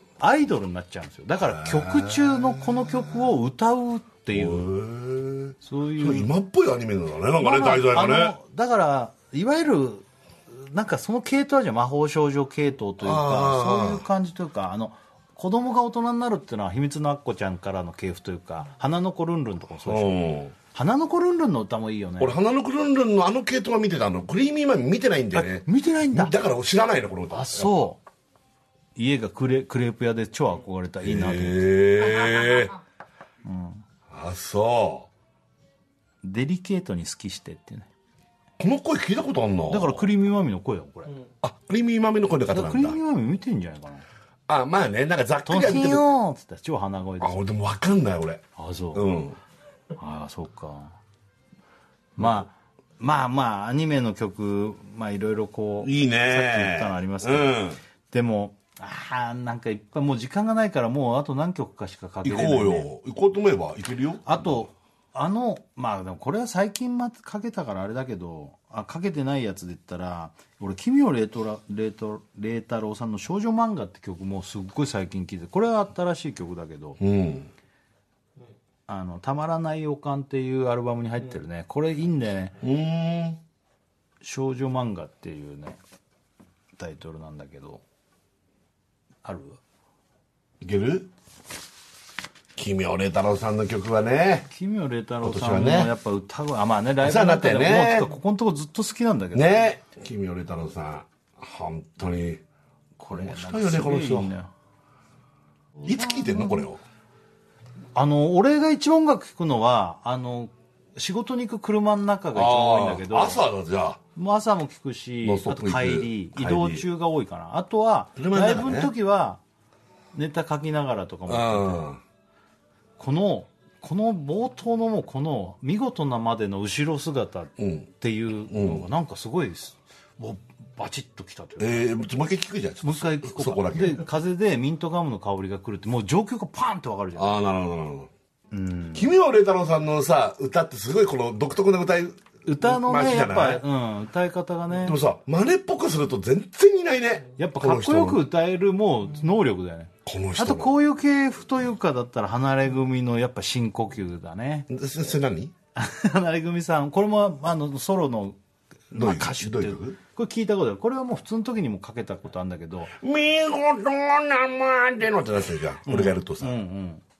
アイドルになっちゃうんですよ。だから曲中のこの曲を歌うっていへうえそういう。今っぽいアニメなんだね。なんかね題材がね。だからいわゆるなんかその系統じゃん魔法少女系統というかそういう感じというかあの子供が大人になるっていうのは秘密のアッコちゃんからの系譜というか花の子ルンルンとかもそうでしょ。う。ん花の子ルンルンの歌もいいよね。俺花のクルンルンのあの系統は見てたの？クリーミーマン見てないんだよね。見てないんだ。だから知らないのこの歌。あそう。家がクレクレープ屋で超憧れた。いいなと思って。へえ。あそデリケートに好きしてってねうこの声聞いたことあんなだからクリーミーマミの声だこれ、あクリーミーマミの声の方だ。からクリーなんだミーマミ見てんじゃないかなあまあねなんかざっくトりは見てるっつったら超鼻声ですあ俺でも分かんない俺。あそう、うん。ああそうか。まあまあまあアニメの曲まあいろいろこういいね。さっき言ったのありますけど、うん。でもああなんかいっぱいもう時間がないからもうあと何曲かしかかけない、ね、こうよ。行こうと思えば行けるよ。あとあのまあでもこれは最近まかけたからあれだけどあかけてないやつで言ったら俺奇妙麗太郎麗太郎さんの「少女漫画」って曲もすっごい最近聴いてこれは新しい曲だけどうん「あのたまらない予感」っていうアルバムに入ってるね。これいいんだよね。うーん「少女漫画」っていうねタイトルなんだけど。ある？いける？奇妙麗太郎さんの曲はね。奇妙麗太郎さんのやっぱ歌声あまあねライブになったよね。もうここのとこずっと好きなんだけどね。奇妙麗太郎さん本当に。これ面白いよねこの人。いつ聴いてんのこれを？あの俺が一番音楽聴くのはあの仕事に行く車の中が一番多いんだけど。朝だじゃあ。もう朝も聞くしあと帰り移動中が多いかな。あとはライブの時はネタ書きながらとかもうんこのこの冒頭のもうこの見事なまでの後ろ姿っていうのがなんかすごいです、もうバチッときたというか。えー、もう一回聞くじゃん。もう一回聞こ。うかそこだけ。で風でミントガムの香りが来るってもう状況がパンってわかるじゃんああなるほどなるほど。奇妙麗太郎さんのさ歌ってすごいこの独特な歌い歌のねやっぱ、うん、歌い方がね。でもさ真似っぽくすると全然いないね。やっぱかっこよく歌えるもう能力だよねこの人の。あとこういう系譜というかだったら離れ組のやっぱ深呼吸だね。そそれ何？離れ組さんこれもあのソロのどういうまあ歌手っていう。どういう？曲これ聞いたことある。これはもう普通の時にもかけたことあるんだけど。見事なまでのってなってるじゃん、俺がやるとさ、うんうん